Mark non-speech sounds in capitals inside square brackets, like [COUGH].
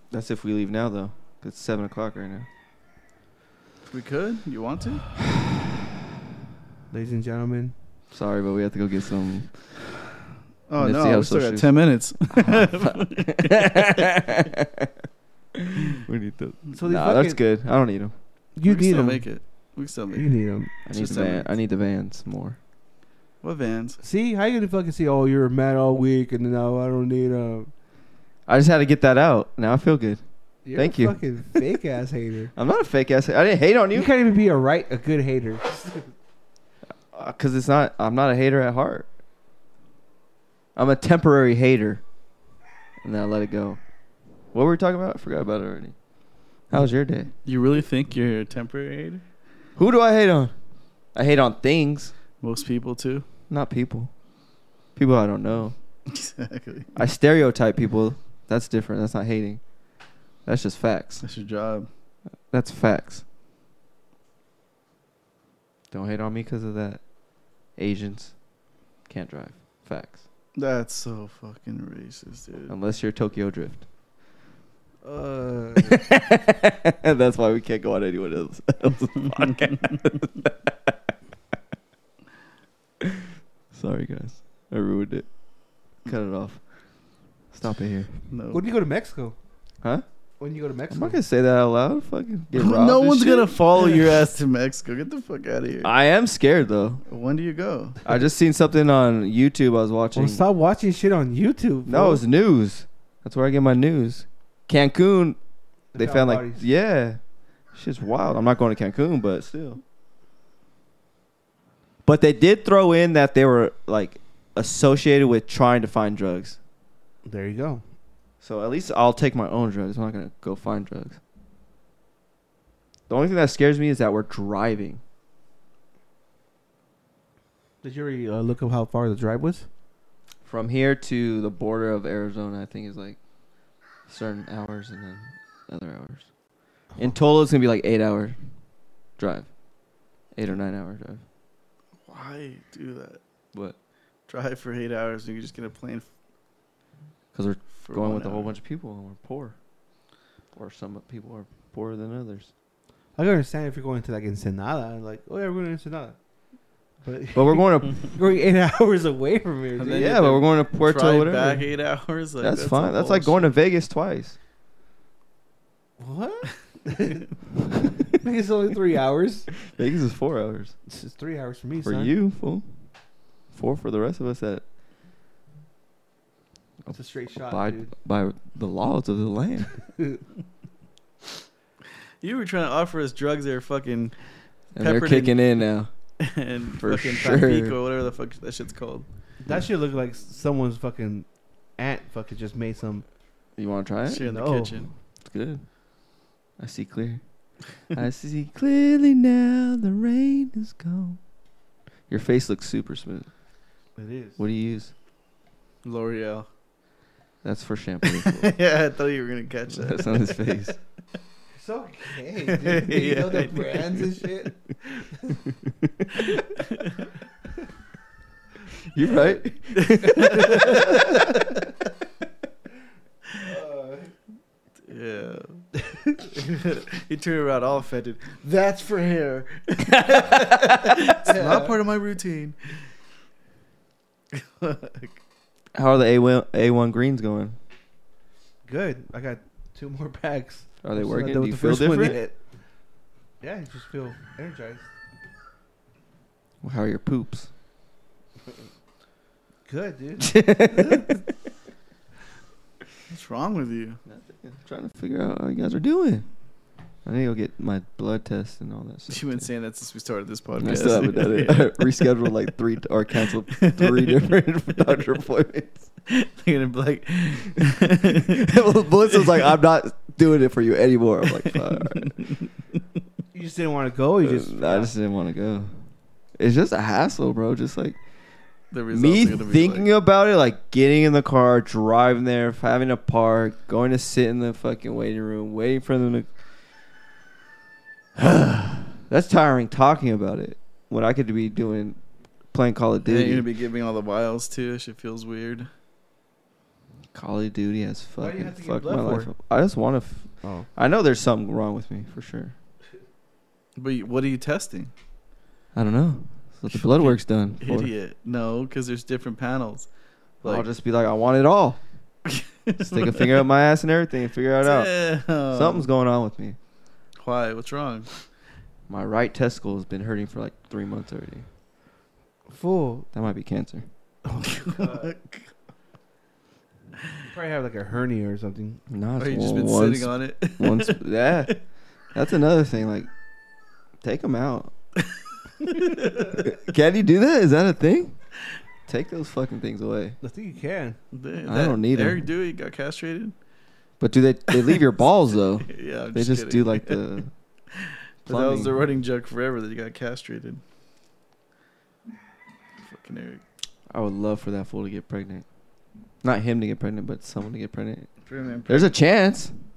That's if we leave now, though. 'cause It's seven o'clock right now. We could. You want [SIGHS] to? Ladies and gentlemen, Sorry, but we have to go get some. Oh Nipsey no, we Hussle still got shoes. ten minutes. [LAUGHS] [LAUGHS] we need those. so they nah, fucking, that's good. I don't need them. You we can need still them. make it. We can still make You it. need them. I It's need just the seven van. minutes. I need the vans more. What vans? See, how you gonna fucking see? Oh, you're mad all week, and now I don't need them. I just had to get that out. Now I feel good. You're Thank a you. Fucking fake ass [LAUGHS] hater. I'm not a fake ass. I didn't hate on You you can't even be a right, a good hater. because Uh, it's not. I'm not a hater at heart. I'm a temporary hater, and then I let it go. What were we talking about? I forgot about it already. How was your day? You really think you're a temporary aid? Who do I hate on? I hate on things, Most people too. [LAUGHS] not people. People I don't know. Exactly. I stereotype people. That's different. That's not hating. That's just facts. That's your job. That's facts. Don't hate on me because of that. Asians can't drive. Facts. That's so fucking racist, dude. Unless you're Tokyo Drift. Uh, And [LAUGHS] that's why we can't go on anyone else. [LAUGHS] else's podcast. Sorry, guys. I ruined it. Cut it off. Stop it here. No. when do you go to Mexico? Huh? When you go to I'm Mexico? not going to say that out loud. Fucking get [LAUGHS] robbed. no and one's shit. gonna follow [LAUGHS] your ass to Mexico. Get the fuck out of here. I am scared, though. when do you go? I just seen something on YouTube I was watching. Well, stop watching shit on YouTube. No, fool. it's news. That's where I get my news. Cancun, they found like bodies. yeah, shit's wild. I'm not going to Cancun, but still. But they did throw in that they were like associated with trying to find drugs. There you go. So at least I'll take my own drugs. I'm not gonna go find drugs. The only thing that scares me is that we're driving. Did you already uh, look up how far the drive was? from here to the border of Arizona, I think is like certain hours and then other hours. In total, it's gonna be like eight hour drive, eight or nine hour drive. Why do that? What? Drive for eight hours and you just get a plane. Because we're For going one with a whole hour. bunch of people and we're poor, or some people are poorer than others. I can understand if you're going to like Ensenada, like oh yeah, we're going to Ensenada, but [LAUGHS] But we're going to you're going eight [LAUGHS] hours away from here. And dude. then yeah, you but have we're going to Puerto Drive whatever. back eight hours. Like, that's, a fine. That's like going to [LAUGHS] Vegas twice. What? [LAUGHS] it's only three hours. [LAUGHS] Vegas is four hours This is three hours for me. for son. you, fool. Four for the rest of us that it's a straight shot, abide dude. by the laws of the land. [LAUGHS] You were trying to offer us drugs. They were fucking And they're Peppermint. kicking in now. and For [LAUGHS] fucking sure. Tampico, whatever the fuck that shit's called. That shit looked like someone's fucking aunt fucking just made some. You want to try it? Shit in the No. kitchen. It's good. I [LAUGHS] see clear. I see clearly now. The rain is gone. Your face looks super smooth. It is. What do you use? L'Oreal. That's for shampoo. [LAUGHS] [LAUGHS] yeah, I thought you were gonna catch that. That's on his face. It's [LAUGHS] okay, dude. You know the brands and shit. You right? Yeah. [LAUGHS] he turned around all offended. That's for [LAUGHS] hair. it's not part of my routine. How are the A1, A1 greens going? Good. I got two more [LAUGHS] packs. Are they Still not working? done Do with you the feel first one different? yet. Yeah, you just feel energized. How are your poops? good, dude. [LAUGHS] What's wrong with you? trying to figure out how you guys are doing. I need to go get my blood test and all that stuff. You've been saying that since we started this And podcast. I still haven't done [LAUGHS] it. I [LAUGHS] rescheduled like three t- or canceled three different [LAUGHS] doctor appointments. They're gonna be like, [LAUGHS] Well, Melissa's like, I'm not doing it for you anymore. I'm like, "Fuck, all right." You just didn't want to go. "Oh, You just. I just didn't want to go. It's just a hassle, bro. Just like the me results are gonna be thinking like, about it, like getting in the car, driving there, having a park, going to sit in the fucking waiting room, waiting for them to. [SIGHS] That's tiring talking about it when I could be doing playing Call of Dude, Duty. you're gonna be giving all the wiles too. That Shit feels weird. Call of Duty has Why do you fucking have to get fucked my blood life for up. I just want to. F- Oh. I know there's something wrong with me for sure. But you- what are you testing? I don't know. That's what the blood work's done. for. Idiot. No, because there's different panels. I'll [LAUGHS] just be like, I want it [LAUGHS] all. Stick a finger up my ass and everything and figure it out. Damn. Something's going on with me. Why? What's wrong? My right testicle has been hurting for like three months already. Fool. That might be cancer. Oh [LAUGHS] God. You probably have like a hernia or something. Or No, it's Oh, you just been one, sitting on it. one [LAUGHS] sp- yeah, that's another thing. Like, take them [LAUGHS] out. Can you do that? Is that a thing? Take those fucking things away. I think you can. Damn, I that don't need 'em. Eric Dewey got castrated. But do they? They leave your balls though. Yeah, [LAUGHS] I'm They just, kidding. do like the. But [LAUGHS] that was the plumbing. running joke forever that he got castrated. Fucking Eric. I would love for that fool to get pregnant. Not him to get pregnant, but someone to get pregnant. Pretty There's a chance.